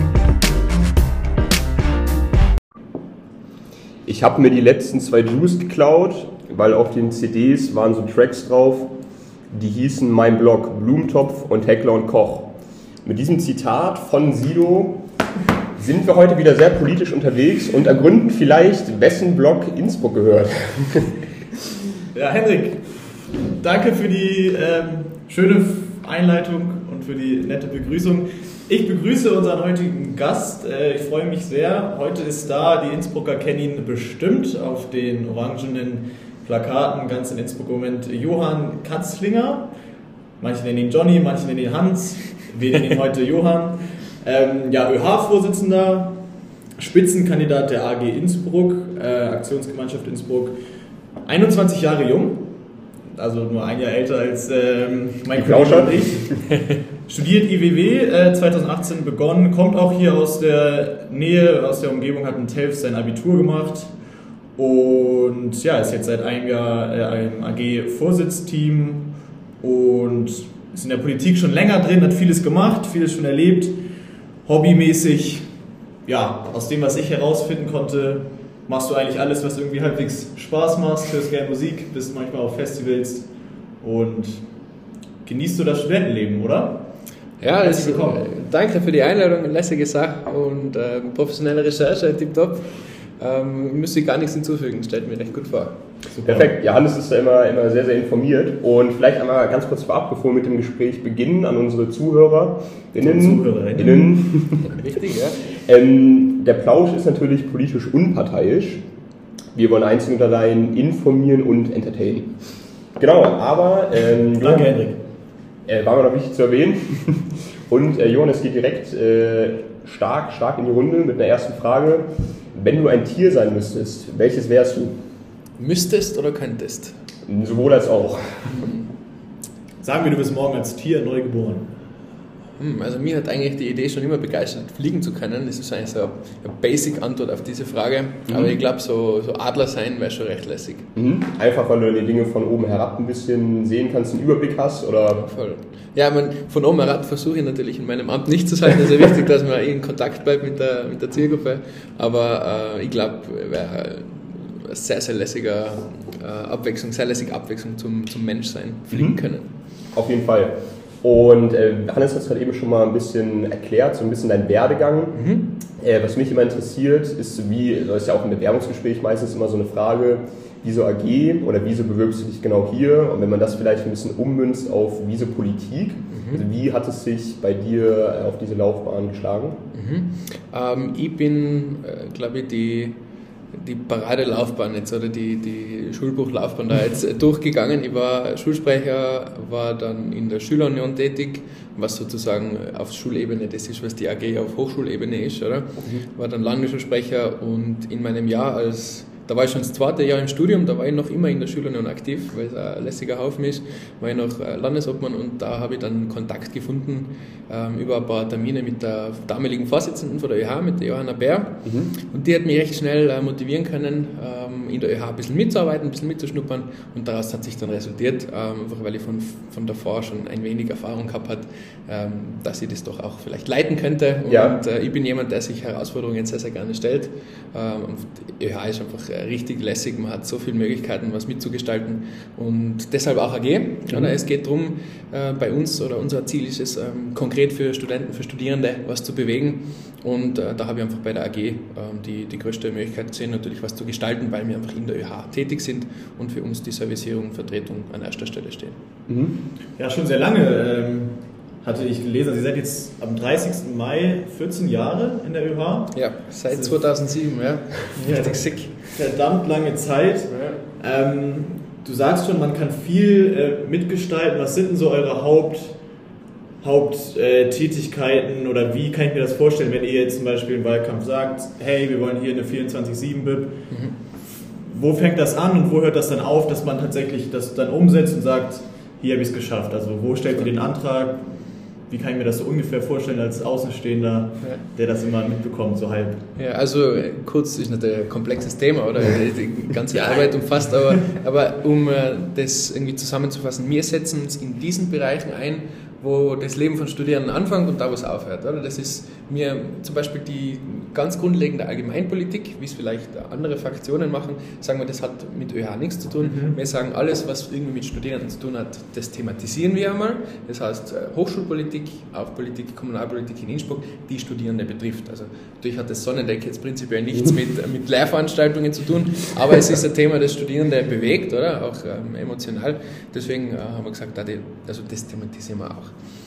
Ich habe mir die letzten zwei Juice geklaut, weil auf den CDs waren so Tracks drauf, die hießen Mein Blog, Blumentopf und Heckler und Koch. Mit diesem Zitat von Sido sind wir heute wieder sehr politisch unterwegs und ergründen vielleicht, wessen Blog Innsbruck gehört. Ja, Henrik, danke für die ähm, schöne Einleitung und für die nette Begrüßung. Ich begrüße unseren heutigen Gast. Äh, ich freue mich sehr. Heute ist da, die Innsbrucker kennen ihn bestimmt auf den orangenen Plakaten ganz in Innsbruck im Moment Johann Katzlinger. Manche nennen ihn Johnny, manche nennen ihn Hans. Wir nennen ihn heute Johann. Ähm, ja, ÖH-Vorsitzender, Spitzenkandidat der AG Innsbruck, äh, Aktionsgemeinschaft Innsbruck. 21 Jahre jung, also nur ein Jahr älter als ähm, mein Kollege und ich. Studiert IWW, äh, 2018 begonnen, kommt auch hier aus der Nähe, aus der Umgebung, hat in Telfs sein Abitur gemacht und ja, ist jetzt seit einem Jahr äh, im AG-Vorsitzteam und ist in der Politik schon länger drin, hat vieles gemacht, vieles schon erlebt, hobbymäßig, ja, aus dem, was ich herausfinden konnte, machst du eigentlich alles, was irgendwie halbwegs Spaß macht, hörst gerne Musik, bist manchmal auf Festivals und genießt du das Studentenleben, oder? Ja, willkommen. äh, danke für die Einladung, lässige Sache und äh, professionelle Recherche, tipptopp. Ähm, müsste ich gar nichts hinzufügen, stellt mir recht gut vor. Super. Perfekt, Johannes ist da immer, immer sehr, sehr informiert. Und vielleicht einmal ganz kurz vorab, bevor wir mit dem Gespräch beginnen, an unsere Zuhörer. Zuhörerinnen. Innen. Wichtig, ja? Ähm, der Plausch ist natürlich politisch unparteiisch. Wir wollen einzig und allein informieren und entertainen. Genau, aber ähm, Danke, Henrik. äh, war mir noch wichtig zu erwähnen. Und äh, Johannes geht direkt äh, stark, stark in die Runde mit einer ersten Frage. Wenn du ein Tier sein müsstest, welches wärst du? Müsstest oder könntest? Sowohl als auch. Sagen wir, du bist morgen als Tier neu geboren. Hm, also mir hat eigentlich die Idee schon immer begeistert, fliegen zu können. Das ist eigentlich so eine Basic-Antwort auf diese Frage. Aber ich glaube, so, so Adler sein wäre schon recht lässig. Mhm. Einfach weil du die Dinge von oben herab ein bisschen sehen kannst, einen Überblick hast oder Voll. Ja, man, von oben herab versuche ich natürlich in meinem Amt nicht zu sein. Es ist ja wichtig, dass man in Kontakt bleibt mit der, mit der Zielgruppe. Aber äh, ich glaube, wäre sehr, sehr lässiger äh, Abwechslung, sehr lässige Abwechslung zum, zum Menschsein fliegen Mhm. können. auf jeden Fall. Und äh, Hannes hat es gerade eben schon mal ein bisschen erklärt, so ein bisschen dein Werdegang. Äh, was mich immer interessiert, ist, wie, das ist ja auch im Bewerbungsgespräch meistens immer so eine Frage, wieso AG oder wieso bewirbst du dich genau hier? Und wenn man das vielleicht ein bisschen ummünzt auf wieso Politik, also wie hat es sich bei dir äh, auf diese Laufbahn geschlagen? Ähm, ich bin, äh, glaube ich, die, die Paradelaufbahn jetzt oder die, die Schulbuchlaufbahn da jetzt äh, durchgegangen. Ich war Schulsprecher, war dann in der Schülerunion tätig, was sozusagen auf Schulebene das ist, was die AG auf Hochschulebene ist, oder? War dann Landesschulsprecher und in meinem Jahr als da war ich schon das zweite Jahr im Studium, da war ich noch immer in der Schülerunion aktiv, weil es ein lässiger Haufen ist, war ich noch äh, Landesobmann und da habe ich dann Kontakt gefunden ähm, über ein paar Termine mit der damaligen Vorsitzenden von der ÖH, mit der Johanna Bär. Und die hat mich recht schnell äh, motivieren können, ähm, in der ÖH ein bisschen mitzuarbeiten, ein bisschen mitzuschnuppern und daraus hat sich dann resultiert, ähm, einfach weil ich von, von davor schon ein wenig Erfahrung gehabt hat, ähm, dass ich das doch auch vielleicht leiten könnte. Und Ja. äh, ich bin jemand, der sich Herausforderungen sehr, sehr gerne stellt. Ähm, und die ÖH ist einfach äh, richtig lässig, man hat so viele Möglichkeiten, was mitzugestalten und deshalb auch AG. Oder? Es geht darum, äh, bei uns oder unser Ziel ist es, ähm, konkret für Studenten, für Studierende was zu bewegen. Und äh, da habe ich einfach bei der AG ähm, die, die größte Möglichkeit gesehen, natürlich was zu gestalten, weil wir einfach in der ÖH tätig sind und für uns die Servicierung und Vertretung an erster Stelle stehen. Ja, schon sehr lange ähm, hatte ich gelesen. Sie seid jetzt am 30. Mai 14 Jahre in der ÖH. Ja, seit 2007, ja. Richtig sick. Verdammt lange Zeit. Ähm, du sagst schon, man kann viel äh, mitgestalten. Was sind denn so eure Haupt, Haupttätigkeiten oder wie kann ich mir das vorstellen, wenn ihr jetzt zum Beispiel im Wahlkampf sagt, hey, wir wollen hier eine 24-7-BIP. Wo fängt das an und wo hört das dann auf, dass man tatsächlich das dann umsetzt und sagt, hier habe ich es geschafft? Also wo stellt ihr den Antrag? Wie kann ich mir das so ungefähr vorstellen als Außenstehender, ja. der das immer mitbekommt, so halb? Ja, also kurz ist natürlich ein komplexes Thema, oder? Die ganze Arbeit umfasst, aber, aber um äh, das irgendwie zusammenzufassen, wir setzen uns in diesen Bereichen ein, wo das Leben von Studierenden anfängt und da, wo es aufhört. Oder? Das ist mir zum Beispiel die ganz grundlegende Allgemeinpolitik, wie es vielleicht andere Fraktionen machen, sagen wir, das hat mit ÖH nichts zu tun. Mhm. Wir sagen, alles, was irgendwie mit Studierenden zu tun hat, das thematisieren wir einmal. Das heißt, äh, Hochschulpolitik, auch Politik, Kommunalpolitik in Innsbruck, die Studierende betrifft. Also natürlich hat das Sonnendeck jetzt prinzipiell nichts mit, mit Lehrveranstaltungen zu tun, aber es ist ein Thema, das Studierende bewegt, oder? Auch ähm, emotional. Deswegen äh, haben wir gesagt, also das thematisieren wir auch.